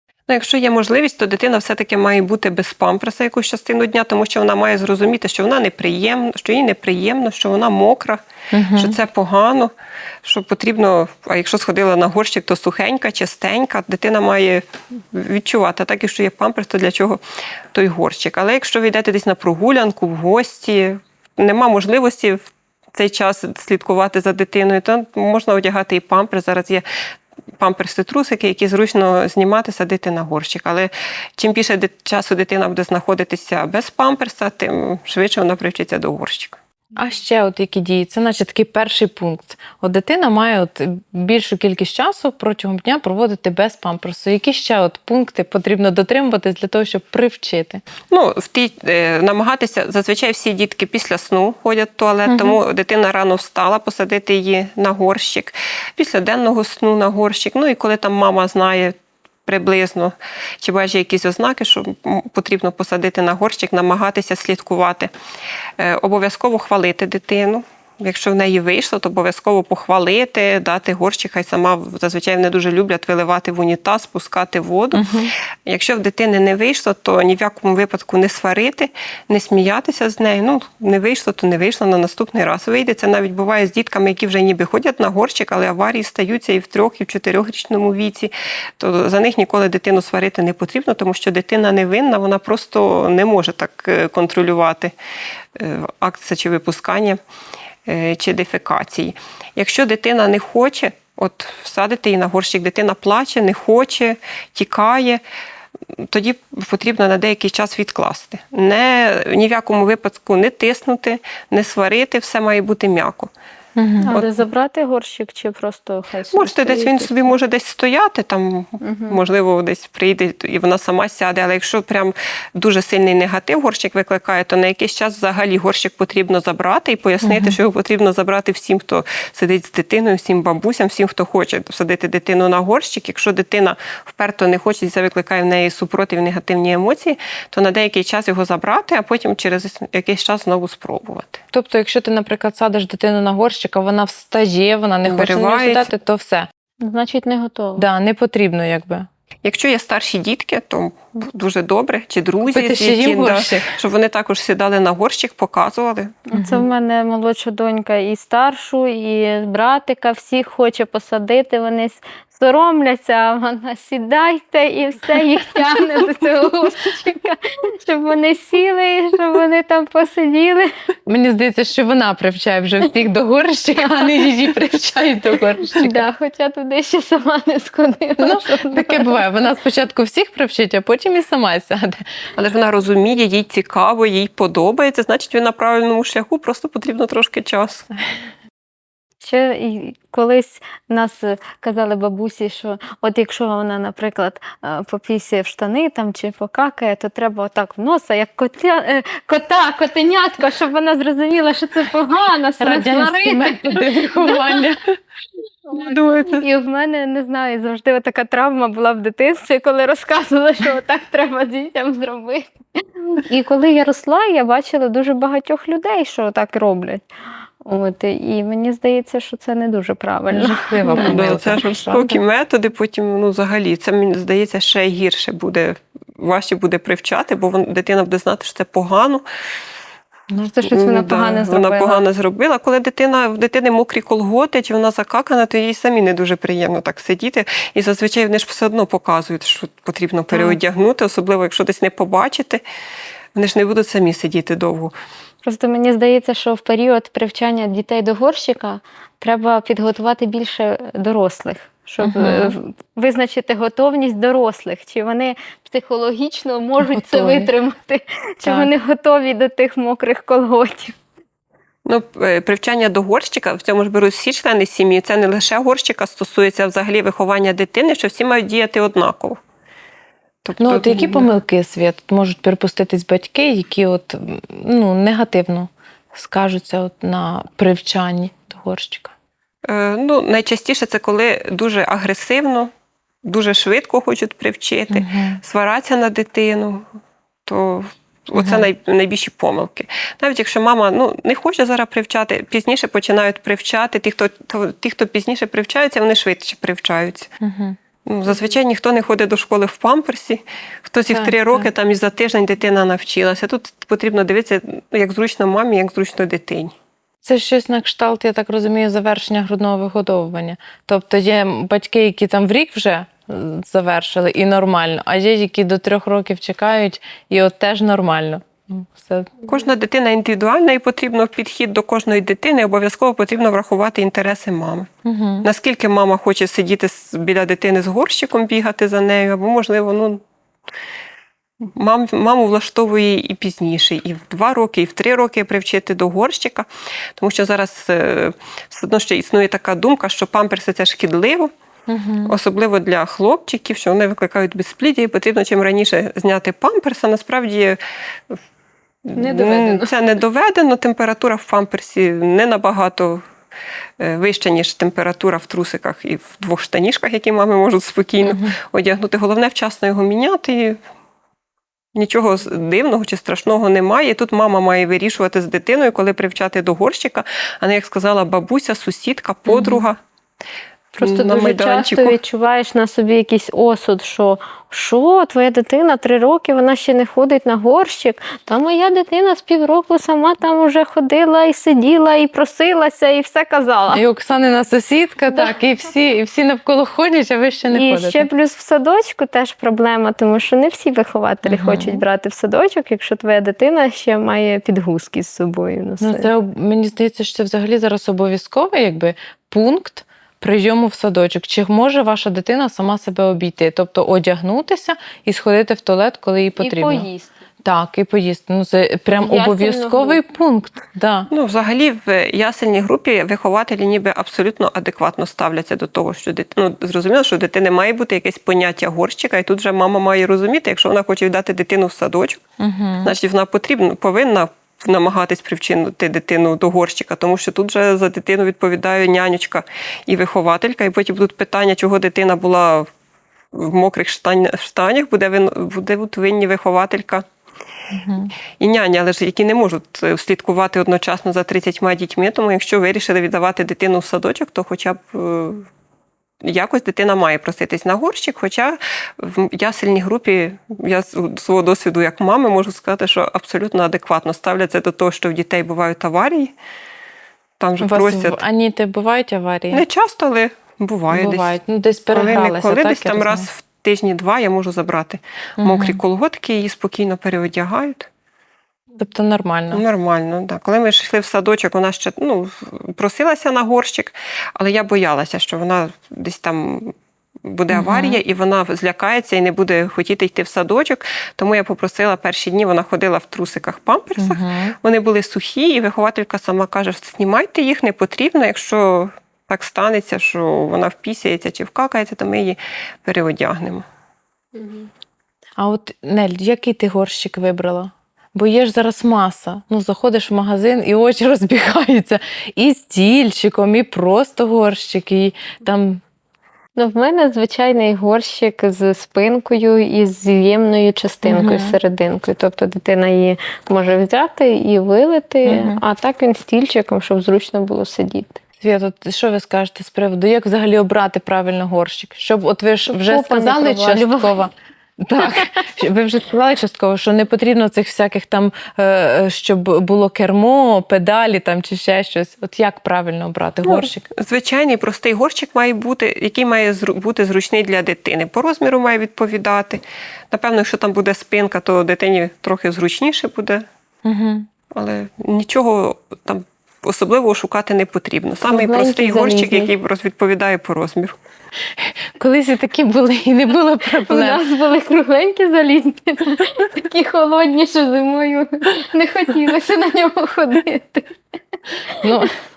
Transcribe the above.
Ну, якщо є можливість, то дитина все-таки має бути без памперса якусь частину дня, тому що вона має зрозуміти, що вона неприємна, що їй неприємно, що вона мокра, Мгм. що це погано, що потрібно, а якщо сходила на горщик, то сухенька, чистенька, дитина має відчувати. Так, якщо є памперс, то для чого той горщик? Але якщо ви йдете десь на прогулянку, в гості, нема можливості цей час слідкувати за дитиною, то можна одягати і памперс. Зараз є памперси трусики, які зручно знімати, садити на горщик. Але чим більше часу дитина буде знаходитися без памперса, тим швидше вона привчиться до горщика. А ще от які дії? Це наче такий перший пункт. От дитина має от більшу кількість часу протягом дня проводити без памперсу. Які ще от пункти потрібно дотримуватись для того, щоб привчити? Ну, в тій, е, намагатися, зазвичай всі дітки після сну ходять в туалет, Мгм. тому дитина рано встала, посадити її на горщик, після денного сну на горщик. Ну і коли там мама знає приблизно, чи бачить якісь ознаки, що потрібно посадити на горщик, намагатися слідкувати. Е, обов'язково хвалити дитину. Якщо в неї вийшло, то обов'язково похвалити, дати горщик, хай сама зазвичай вони дуже люблять виливати в унітаз, спускати воду. Якщо в дитини не вийшло, то ні в якому випадку не сварити, не сміятися з нею. Ну, не вийшло, то не вийшло на наступний раз. Вийде. Це навіть буває з дітками, які вже ніби ходять на горщик, але аварії стаються і в трьох, і в чотирьохрічному віці. То за них ніколи дитину сварити не потрібно, тому що дитина невинна, вона просто не може так е, контролювати е, акт сечовипускання е, чи дефекації. Якщо дитина не хоче, от садити її на горщик, дитина плаче, не хоче, тікає. Тоді потрібно на деякий час відкласти. Не, ні в якому випадку не тиснути, не сварити, все має бути м'яко. Але забрати горщик чи просто хай собі Можете десь він собі може десь стояти, там можливо десь прийде і вона сама сяде. Але якщо прям дуже сильний негатив горщик викликає, то на якийсь час взагалі горщик потрібно забрати і пояснити, що його потрібно забрати всім, хто сидить з дитиною, всім бабусям, всім, хто хоче садити дитину на горщик. Якщо дитина вперто не хоче, це викликає в неї супротив негативні емоції, то на деякий час його забрати, а потім через якийсь час знову спробувати. Тобто, якщо ти, наприклад, садиш дитину на горщик, а вона встає, вона не хоче Виривається. сідати, то все. Значить, не готова. Да, не потрібно, якби. Якщо є старші дітки, то дуже добре, чи друзі, Купити ще їм да, горщик. щоб вони також сідали на горщик, показували. Це в мене молодша донька і старшу, і братика, всіх хоче посадити. Вони с- соромляться, а вона сідайте і все їх тягне до цього горщика, щоб вони сіли, щоб вони там посиділи. Мені здається, що вона привчає вже всіх до горщика, а не її привчають до горщика. Да, хоча туди ще сама не сходила. Ну, Таке буває. Вона спочатку всіх привчить, а потім і сама сяде. Але ж вона розуміє, їй цікаво, їй подобається, значить, ви на правильному шляху, просто потрібно трошки часу. Ще і колись нас е, казали бабусі, що от якщо вона, наприклад, е, попісяє в штани там чи покакає, то треба отак в носа, як котя, е, кота, котенятко, щоб вона зрозуміла, що це погано, сварити. виховання. І в мене не знаю, завжди така травма була в дитинстві, коли розказували, що так треба дітям зробити. І коли я росла, я бачила дуже багатьох людей, що так роблять. От, і мені здається, що це не дуже правильно. Жахлива Ну, помилка. це жорстокі методи, потім ну, взагалі, це мені здається ще гірше буде. Важче буде привчати, бо дитина буде знати, що це погано. Ну, Це щось вона М, да, погане зробила. Вона погано зробила. Коли дитина в дитини мокрі колготи, чи вона закакана, то їй самі не дуже приємно так сидіти. І зазвичай вони ж все одно показують, що потрібно переодягнути, особливо якщо десь не побачити. Вони ж не будуть самі сидіти довго. Просто мені здається, що в період привчання дітей до горщика треба підготувати більше дорослих, щоб Мгм. е, визначити готовність дорослих, чи вони психологічно можуть це Готові. витримати, чи Так. вони готові до тих мокрих колготів. Ну, е, привчання до горщика, в цьому ж беруть всі члени сім'ї. Це не лише горщика стосується взагалі виховання дитини, що всі мають діяти однаково. Тобто, Ну, от які помилки світ можуть припуститись батьки, які от ну, негативно скажуться от на привчанні до горщика? Е, Ну, найчастіше це коли дуже агресивно, дуже швидко хочуть привчити, Мгм. свараться на дитину, то оце Мгм. най, найбільші помилки. Навіть якщо мама ну, не хоче зараз привчати, пізніше починають привчати. Ті, хто, то- ті, хто пізніше привчаються, вони швидше привчаються. Мгм. Зазвичай ніхто не ходить до школи в памперсі. Хтось Так, три так. роки, там і за тиждень дитина навчилася. Тут потрібно дивитися, ну, як зручно мамі, як зручно дитині. Це щось на кшталт, я так розумію, завершення грудного вигодовування. Тобто є батьки, які там в рік вже е, завершили і нормально, а є, які до трьох років чекають, і от теж нормально. Ну, Все. Кожна дитина індивідуальна і потрібно в підхід до кожної дитини обов'язково потрібно врахувати інтереси мами. Угу. Наскільки мама хоче сидіти біля дитини з горщиком, бігати за нею, або, можливо, ну. Мам, маму влаштовує і пізніше, і в два роки, і в три роки привчити до горщика, тому що зараз е, все одно ще існує така думка, що памперси це шкідливо, Угу. особливо для хлопчиків, що вони викликають безпліддя, і потрібно чим раніше зняти памперс, а насправді Не доведено. це не доведено. Температура в памперсі не набагато е, вища, ніж температура в трусиках і в двох штанішках, які мами можуть спокійно одягнути. Головне вчасно його міняти. і Нічого дивного чи страшного немає. Тут мама має вирішувати з дитиною, коли привчати до горщика, а не як сказала бабуся, сусідка, подруга. Просто на дуже майданчику. часто відчуваєш на собі якийсь осуд, що що, твоя дитина три роки, вона ще не ходить на горщик. Та моя дитина з півроку сама там вже ходила і сиділа, і просилася, і все казала. І Оксанина сусідка, Да. так, і всі, і всі навколо ходять, а ви ще не і ходите. ще плюс в садочку теж проблема, тому що не всі вихователі Мгм. хочуть брати в садочок, якщо твоя дитина ще має підгузки з собою. Ну, це мені здається, що це взагалі зараз обов'язковий якби пункт прийому в садочок. Чи може ваша дитина сама себе обійти? Тобто одягнутися і сходити в туалет, коли їй потрібно. І поїсти. Так, і поїсти. Ну це прям Ясельну обов'язковий пункт. Да. Ну, взагалі, в ясельній групі вихователі ніби абсолютно адекватно ставляться до того, що дитина ну, зрозуміло, що в дитини має бути якесь поняття горщика, і тут вже мама має розуміти, якщо вона хоче віддати дитину в садочок, Угу. значить вона потрібна повинна. Намагатись привчинити дитину до горщика, тому що тут вже за дитину відповідає нянючка і вихователька, і потім будуть питання, чого дитина була в- в мокрих штанях, буде, вин- буде винні вихователька Угу. і няня, але ж які не можуть е, слідкувати одночасно за 30 дітьми. Тому якщо вирішили віддавати дитину в садочок, то хоча б е, якось дитина має проситись на горщик. Хоча в ясельній групі я з свого досвіду як мами можу сказати, що абсолютно адекватно ставляться до того, що в дітей бувають аварії. Там же У вас просять в Аніти бувають аварії? не часто, але буває бувають. Ну, десь десь. Коли, перегралися. коли так, десь там раз в тижні-два я можу забрати Мгм. мокрі колготки, її спокійно переодягають. Тобто нормально. Нормально, так. Коли ми йшли в садочок, вона ще ну, просилася на горщик, але я боялася, що вона десь там буде аварія, і вона злякається і не буде хотіти йти в садочок. Тому я попросила перші дні, вона ходила в трусиках памперсах. Угу. Вони були сухі, і вихователька сама каже, знімайте їх, не потрібно. Якщо так станеться, що вона впісяється чи вкакається, то ми її переодягнемо. А от Нель, який ти горщик вибрала? Бо є ж зараз маса. Ну, заходиш в магазин і очі розбігаються. І стільчиком, і просто горщик, і там. Ну, в мене звичайний горщик з спинкою і з з'ємною частинкою Мгм. серединкою. Тобто дитина її може взяти і вилити, Мгм. а так він стільчиком, щоб зручно було сидіти. Свят, от що ви скажете з приводу, як взагалі обрати правильно горщик? Щоб от ви ж вже попа сказали частково. Так, ви вже сказали частково, що не потрібно цих всяких там, е, щоб було кермо, педалі там чи ще щось. От як правильно обрати Ну, горщик? Звичайний простий горщик має бути, який має бути зручний для дитини. По розміру має відповідати. Напевно, якщо там буде спинка, то дитині трохи зручніше буде, Угу. але нічого там особливого шукати не потрібно. Кругленький, простий горщик, залізний. який відповідає по розміру. Колись і такі були, і не було проблем. У нас були кругленькі залізні, такі холодні, що зимою не хотілося на ньому ходити. Ну,